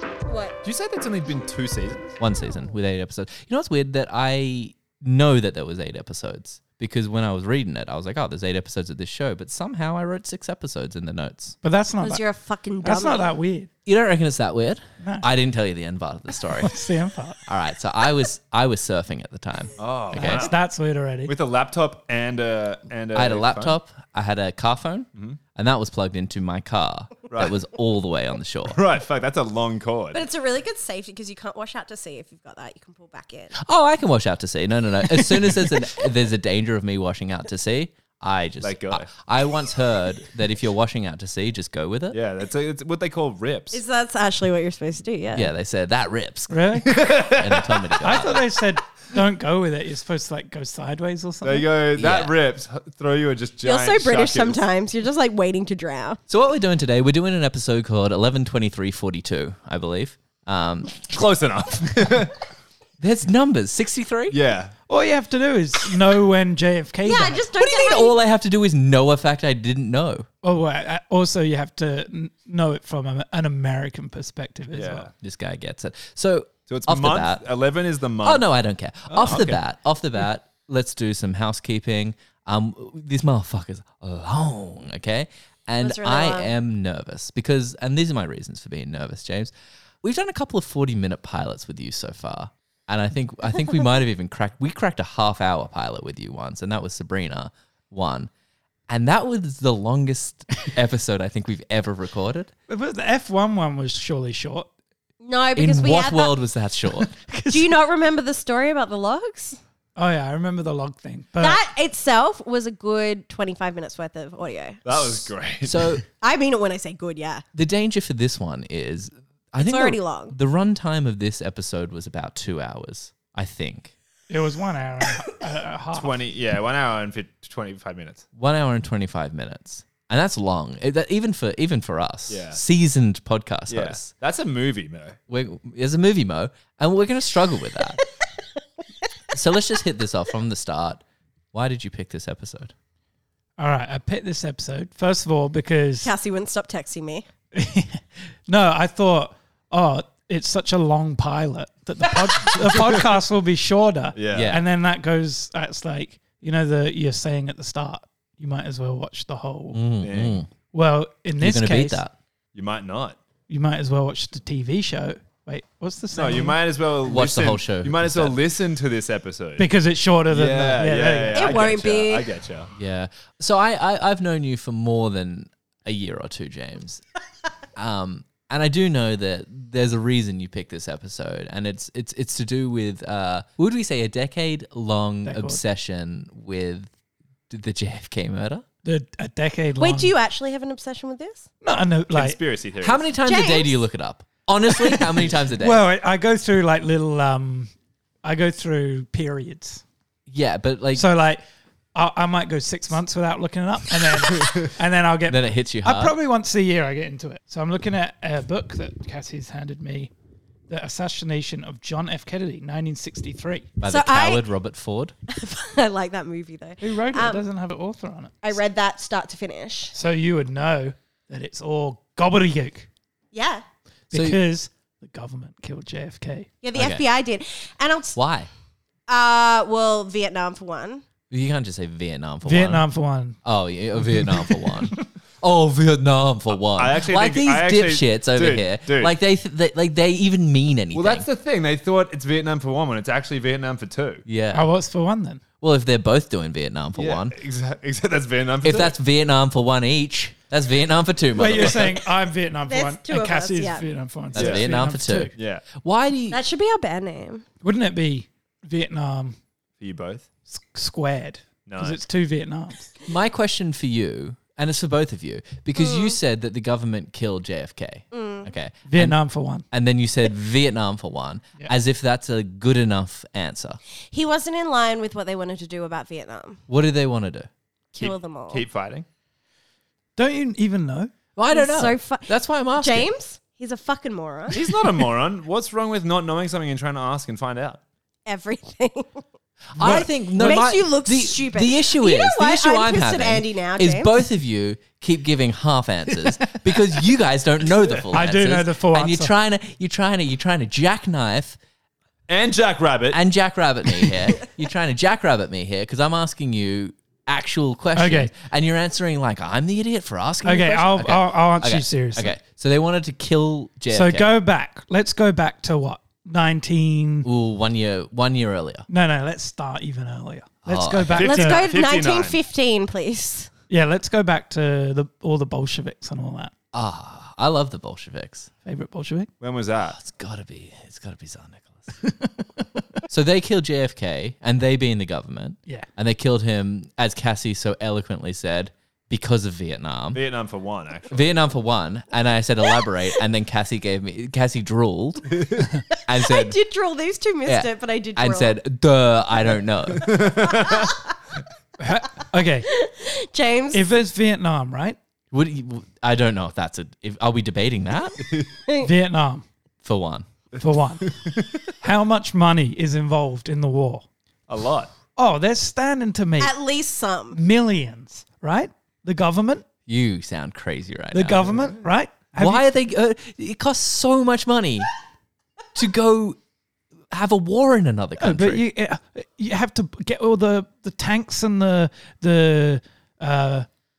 What? Do you say that's only been two seasons? one season with eight episodes. You know what's weird that I know that there was eight episodes because when I was reading it, I was like, oh, there's eight episodes of this show, but somehow I wrote six episodes in the notes. But that's not. Because That, you're a fucking dummy. that's not that weird. You don't reckon it's that weird? No. I didn't tell you the end part of the story. That's the end part. All right, so I was I was surfing at the time. Oh, Okay. wow. That's, that's weird already. With a laptop and a and a I had a phone? laptop, I had a car phone, Mm-hmm. and that was plugged into my car that was all the way on the shore. Right, fuck, that's a long cord. But it's a really good safety because you can't wash out to sea if you've got that. You can pull back in. Oh, I can wash out to sea. No, no, no. As soon as there's an, there's a danger of me washing out to sea, I just Let go. I, I once heard that if you're washing out to sea, just go with it. yeah, that's it's what they call rips. Is that's actually what you're supposed to do? Yeah. Yeah, they said that rips, really? and they told me to go. I thought they said don't go with it. You're supposed to like go sideways or there something. you go. That Yeah. rips. Throw you a just You're giant. so British shuckers. sometimes. You're just like waiting to drown. so what we're doing today, we're doing an episode called 112342, I believe. Um, Close enough. there's numbers 63. yeah. All you have to do is know when JFK. Yeah, died. just don't What do you get mean? All I have to do is know a fact I didn't know. Oh, wait, uh, also you have to n- know it from a- an American perspective as Yeah. well. This guy gets it. So, So it's off the month. bat. Eleven is the month. Oh no, I don't care. off the bat, off the bat, let's do some housekeeping. Um, these motherfuckers long, okay? And That's really I long. am nervous because, and these are my reasons for being nervous, James. We've done a couple of forty-minute pilots with you so far, and I think I think we might have even cracked. We cracked a half-hour pilot with you once, and that was Sabrina one, and that was the longest episode I think we've ever recorded. But the F1 one was surely short. No, In because we what had. world was that short? That, do you not remember the story about the logs? Oh yeah, I remember the log thing. But That itself was a good 25 minutes worth of audio. That was great. So I mean it when I say good, yeah. the danger for this one is I think already the, long. The runtime of this episode was about two hours, I think. it was one hour and a half. 20, yeah, one hour and 50, 25 minutes. One hour and twenty five minutes, and that's long. It- that- even for even for us, Yeah. seasoned podcast Yeah. hosts, That's a movie, Mo. we're, there's a movie mo, and we're going to struggle with that. so let's just hit this off from the start. Why did you pick this episode? All right, I picked this episode first of all because Cassie wouldn't stop texting me. no, I thought, oh, it's such a long pilot that the, pod- the podcast will be shorter. Yeah. Yeah. and then that goes. That's like you know the you're saying at the start. You might as well watch the whole. Mm-hmm. Dang. Well, in Mm. You're this going to beat case, that. You might not. you might as well watch the TV show. Wait, what's the No, saying? you might as well Watch the listen- whole show You might as well instead. listen to this episode. because it's shorter than the yeah. there you go. It I won't getcha, be. I get you. Yeah. So I, I I've known you for more than a year or two, James. um, and I do know that there's a reason you picked this episode, and it's it's it's to do with uh, what would we say a decade long Decade. obsession with the JFK murder. The, a decade. Wait, long. do you actually have an obsession with this? No, I know, like Conspiracy theory. How many times a day James? do you look it up? Honestly, how many times a day? Well, I, I go through like little um, I go through periods. yeah, but like So like, I, I might go six months without looking it up, and then and then I'll get. then it hits you hard. I probably once a year I get into it. So I'm looking at a book that Cassie's handed me, the assassination of John F. Kennedy, 1963. by So the I- coward Robert Ford. I like that movie though. Who wrote it? it Um, doesn't have an author on it. I read that start to finish. So you would know that it's all gobbledygook Yeah. So- because the government killed JFK. Yeah, the Okay. FBI did. And I'll s- Why? uh well, Vietnam for one. You can't just say Vietnam for one. Vietnam for one. Oh, yeah, Vietnam for one. Oh, Vietnam for one. I actually like think- these I actually- dipshits over dude, here. dude. Like they, th- they, like they even mean anything. Well, that's the thing. They thought it's Vietnam for one when it's actually Vietnam for two. yeah. Oh, what's for one then? Well, if they're both doing Vietnam for one, Exactly. that's Vietnam for if two. that's Vietnam for one each, that's Vietnam for two. Wait, you're motherfucker. saying I'm Vietnam for There's one two and of us, Cassie's yeah. Vietnam for one. that's so it's Vietnam, for two. yeah. Why do you? That should be our band name. Wouldn't it be Vietnam For you both. s- squared? No. Because it's two Vietnams. my question for you, and it's for both of you, because Mm. you said that the government killed JFK. Okay, Vietnam for one. and then you said Vietnam for one, as if that's a good enough answer. He wasn't in line with what they wanted to do about Vietnam. What do they want to do? Kill keep, them all. Keep fighting. Don't you even know? Well, I don't He's know. so fu- that's why I'm asking. James, he's a fucking moron. He's not a moron. What's wrong with not knowing something and trying to ask and find out? Everything. I think no, Makes my- you look the, stupid. The issue You is know the what? issue I'm I'm, pissed at having Andy now, is James. both of you keep giving half answers because you guys don't know the full. I do answers, know the full and answer. you're trying to you're trying to you're trying to jackknife And Jack Rabbit. and jackrabbit me here. you're trying to jackrabbit me here because I'm asking you actual questions, Okay. and you're answering like I'm the idiot for asking. the Okay, question." I'll, I'll, I'll answer Okay. you seriously. Okay, so they wanted to kill JFK. So go back. Let's go back to what? 19. Ooh, one year one year earlier. No, no, let's start even earlier. Let's Oh, go okay. back Let's to go to 59. 1915, please. Yeah, let's go back to the all the Bolsheviks and all that. Ah, I love the Bolsheviks. Favorite Bolshevik? when was that? It's gotta be. It's gotta be Tsar Nicholas. so they killed JFK, and they being the government. Yeah. And they killed him, as Cassie so eloquently said, because of Vietnam. Vietnam for one, actually. Vietnam for one, and I said elaborate, and then Cassie gave me Cassie drooled and I said did draw these two, missed Yeah. it, but I did draw. and said, "Duh, I don't know." Okay, James, if it's Vietnam, right? Would you, I don't know if that's a. If, are we debating that Vietnam for one? for one. How much money is involved in the war? A lot. Oh, they're standing to me at least some. millions, right? The government, You sound crazy right the now. government, right? Have Why are they? Uh, it costs so much money to go have a war in another you, country. but you uh, you have to get all the the tanks and the the uh,